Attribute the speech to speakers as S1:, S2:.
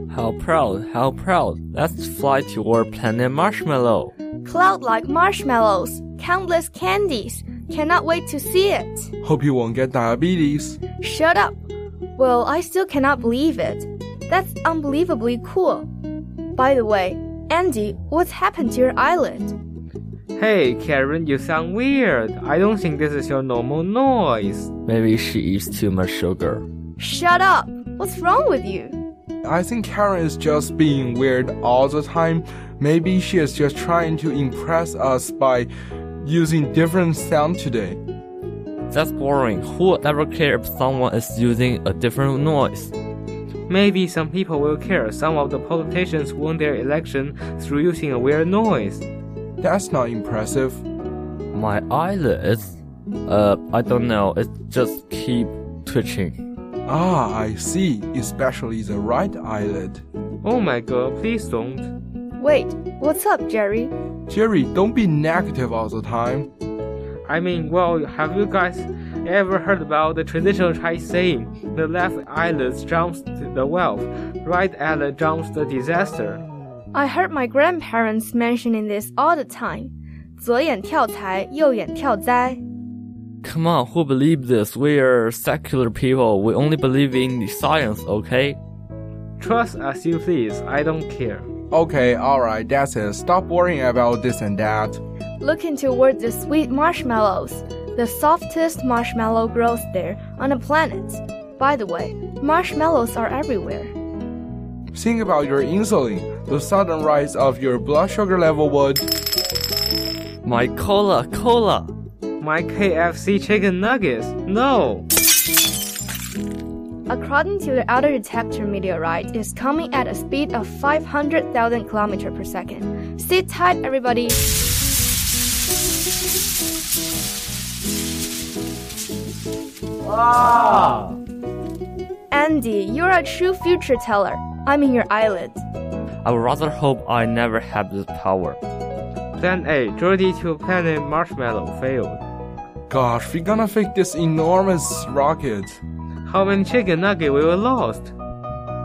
S1: How proud, how proud. Let's fly toward planet Marshmallow.
S2: Cloud like marshmallows, countless candies. Cannot wait to see it.
S3: Hope you won't get diabetes.
S2: Shut up. Well, I still cannot believe it. That's unbelievably cool. By the way, Andy, what's happened to your island?
S4: Hey, Karen, you sound weird. I don't think this is your normal noise.
S1: Maybe she eats too much sugar.
S2: Shut up. What's wrong with you?
S3: I think Karen is just being weird all the time. Maybe she is just trying to impress us by using different sound today.
S1: That's boring. Who would ever care if someone is using a different noise?
S4: Maybe some people will care. Some of the politicians won their election through using a weird noise.
S3: That's not impressive.
S1: My eyelid is. Uh, I don't know. It just keep twitching.
S3: Ah, I see, especially the right eyelid.
S4: Oh my god, please don't.
S2: Wait, what's up, Jerry?
S3: Jerry, don't be negative all the time.
S4: I mean, well, have you guys ever heard about the traditional Chinese saying, the left eyelid jumps to the wealth, right eyelid jumps the disaster?
S2: I heard my grandparents mentioning this all the time. 左眼跳财，右眼跳灾.
S1: Come on, who believe this? We are secular people. We only believe in the science, okay?
S4: Trust as you please, I don't care.
S3: Okay, alright, that's it. Stop worrying about this and that.
S2: Looking toward the sweet marshmallows. The softest marshmallow grows there on the planet. By the way, marshmallows are everywhere.
S3: Think about your insulin. The sudden rise of your blood sugar level would.
S1: My cola, cola!
S4: My KFC chicken nuggets? No!
S2: According to the outer detector meteorite is coming at a speed of 500,000 km per second. Sit tight everybody. Andy, you're a true future teller. I'm in your eyelid.
S1: I would rather hope I never have this power.
S4: Plan A, journey to planet Marshmallow failed.
S3: Gosh, we're gonna fake this enormous rocket.
S4: How many chicken nuggets we were lost?